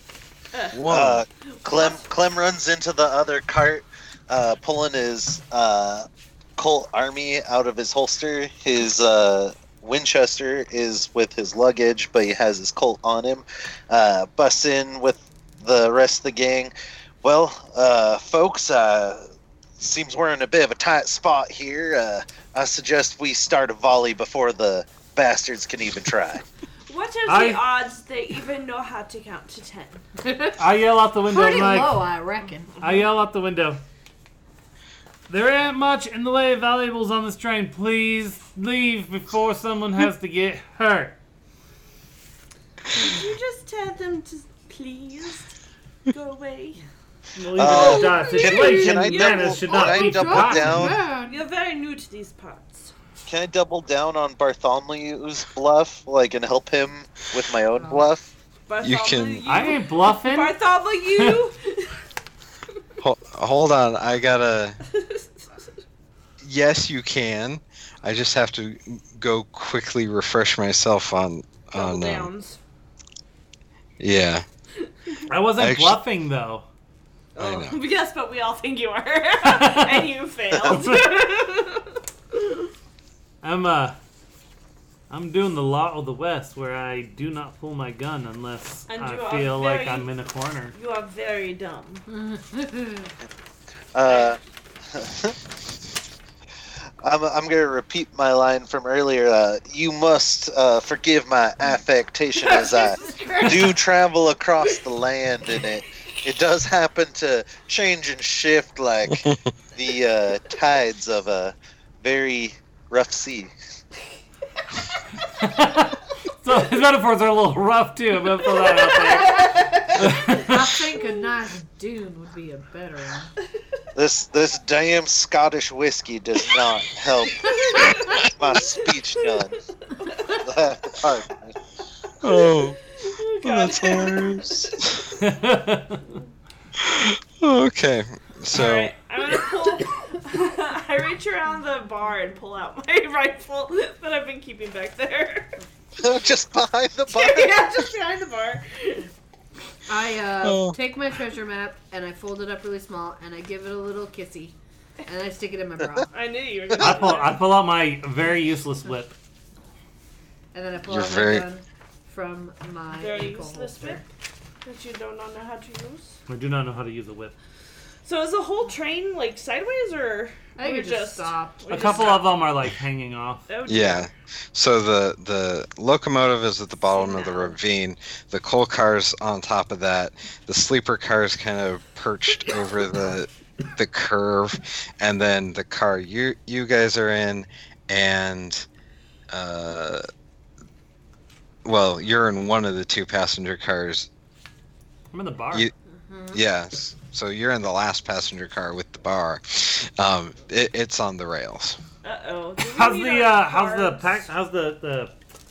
One. Uh, Clem Clem runs into the other cart, uh, pulling his uh, Colt Army out of his holster. His uh, Winchester is with his luggage, but he has his Colt on him. Uh, busts in with the rest of the gang. Well, uh, folks, uh, seems we're in a bit of a tight spot here. Uh, I suggest we start a volley before the bastards can even try. What are I- the odds they even know how to count to ten? I yell out the window, Pretty Mike. low, I reckon. I yell out the window. There ain't much in the way of valuables on this train. Please leave before someone has to get hurt. Did you just tell them to please go away? Leave it or die Oh. can I- situation. can I manners double- should can I not be double forgotten. down? You're very new to these parts. Can I double down on Bartholomew's bluff, like, and help him with my own bluff? You can- I ain't bluffing. Bartholomew. Ho- hold on, I gotta. Yes, you can. I just have to go quickly refresh myself on Double on. Um, downs. yeah. I wasn't Actually- bluffing though. I know. Oh, yes, but we all think you are, and you failed. I'm uh, I'm doing the law of the West, where I do not pull my gun unless And you I are feel like very- I'm in a corner. you are very dumb. Uh, I'm, I'm gonna repeat my line from earlier. Uh, you must uh, forgive my affectation as I do travel across the land, and it it does happen to change and shift like the uh, tides of a very rough sea. So his metaphors are a little rough too. I'm gonna throw that out there. I think a nice dune would be a better one. This this damn Scottish whiskey does not help my speech none. Pardon me. Oh, God. hilarious. okay, okay, so Alright, I'm gonna pull. I reach around the bar and pull out my rifle that I've been keeping back there. Just behind the bar. yeah, just behind the bar. I uh, Oh. take my treasure map and I fold it up really small and I give it a little kissy and I stick it in my bra. I knew you were gonna. I do pull that. I pull out my very useless whip. And then I pull You're out my very- gun from my Very ankle useless holster. whip that you don't know how to use. I do not know how to use a whip. So is the whole train like sideways or I think We it just, just- stopped. We A just couple got- of them are like hanging off. Oh, dear. Yeah. So the the locomotive is at the bottom of the Now. ravine. The coal car's on top of that. The sleeper car's kind of perched over the the curve, and then the car you you guys are in, and uh, well, you're in one of the two passenger cars. I'm in the bar. You- Yes. So you're in the last passenger car with the bar. Um, it, it's on the rails. Uh oh. how's the uh, how's the pack? How's the the,